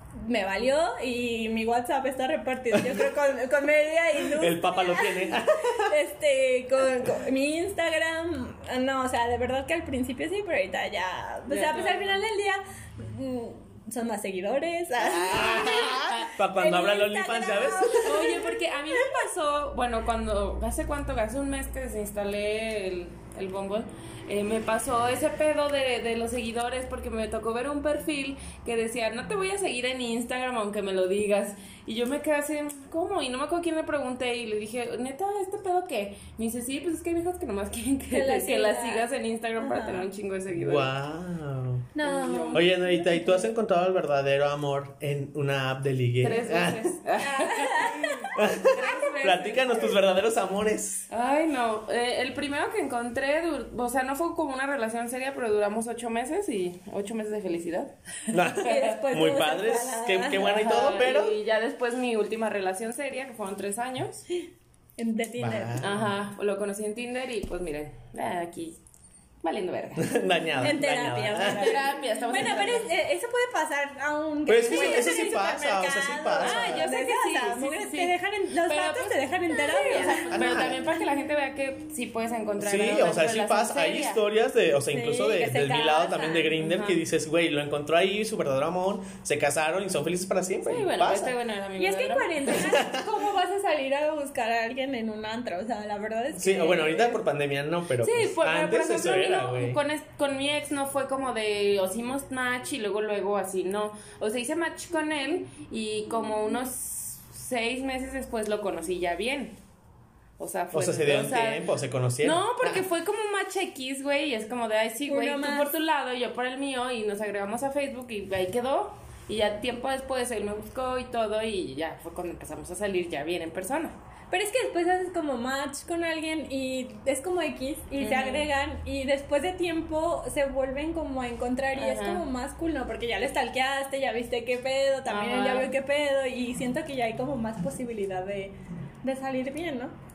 Me valió y mi WhatsApp está repartido. Yo creo con, con media industria. El papa lo tiene. este, con, con mi Instagram, no, o sea, de verdad que al principio sí, pero ahorita ya, o Ya, sea, pues claro. al final del día mm, son más seguidores. Para Ah, cuando El abra el OnlyFans, Instagram. ¿sabes? Oye, porque a mí me pasó, bueno, cuando, hace cuánto, hace un mes que desinstalé el, el Bumble, eh, me pasó ese pedo de, de los seguidores porque me tocó ver un perfil que decía, no te voy a seguir en Instagram aunque me lo digas. Y yo me quedé así, ¿cómo? Y no me acuerdo quién le pregunté y le dije, neta, ¿este pedo qué? Me dice, sí, pues es que hay viejas que nomás quieren que, Que que la las sigas. sigas en Instagram para Ajá. tener un chingo de seguidores. Wow. No. Oye, Norita, ¿y tú has encontrado el verdadero amor en una app de ligue? Ah, Tres veces. Tres veces. Platícanos tus verdaderos amores. Ay, no. Eh, el primero que encontré, dur- o sea, no fue como una relación seria, pero duramos ocho meses y ocho meses de felicidad. después Muy nos padres, separamos. qué, qué bueno y todo, Ajá, pero... Y ya después mi última relación seria, que fueron tres años. De Tinder. Ah. Va. Ajá, lo conocí en Tinder y pues miren, ah, aquí, valiendo verga. Dañada. En terapia, dañada. o sea. Terapia, estamos en Bueno, pero terapia. es- eh, eso puede pasar aún. Pero es que Sí, eso- eso sí en el pasa, o sea, sí supermercado. pasa. Ah, yo sé De que esas, sí, o sea, sí, mujeres sí. te dejan en, los Pero, vatos pues, te dejan en Sí, o terapia. sea, pero también para que la gente vea que sí puedes encontrar pues, Sí, una o sea, sí relación pasa. Hay seria. historias de, o sea, Sí, incluso de- que se del mi lado casan, también de Grinder ajá. que dices, güey, lo encontró ahí, su verdadero amor, se casaron y son felices para siempre. Sí, y bueno, pasa. este, bueno, era mi Y es que en verdadero- cuarentena, ¿cómo vas a salir a buscar a alguien en un antro? O sea, la verdad es Sí, que... bueno, ahorita por pandemia no, pero Sí, pues, por, antes por eso ejemplo, a mí era, no- güey. con, es- con mi ex no fue como de o hicimos match y luego luego así, no. O sea, hice match con él y como unos seis meses después lo conocí ya bien. O sea, fue... O sea, se dieron Ah. o sea, tiempo, se conocieron. No, porque fue como un match X, güey, y es como de, ay, sí, güey, Uno tú más. por tu lado y yo por el mío y nos agregamos a Facebook y ahí quedó. Y ya tiempo después él me buscó y todo y ya fue cuando empezamos a salir ya bien en persona. Pero es que después haces como match con alguien y es como X y se agregan y después de tiempo se vuelven como a encontrar y es Ajá. como más cool, ¿no? Porque ya le stalkeaste, ya viste qué pedo, también él Ajá. ya vio qué pedo y siento que ya hay como más posibilidad de, de salir bien, ¿no?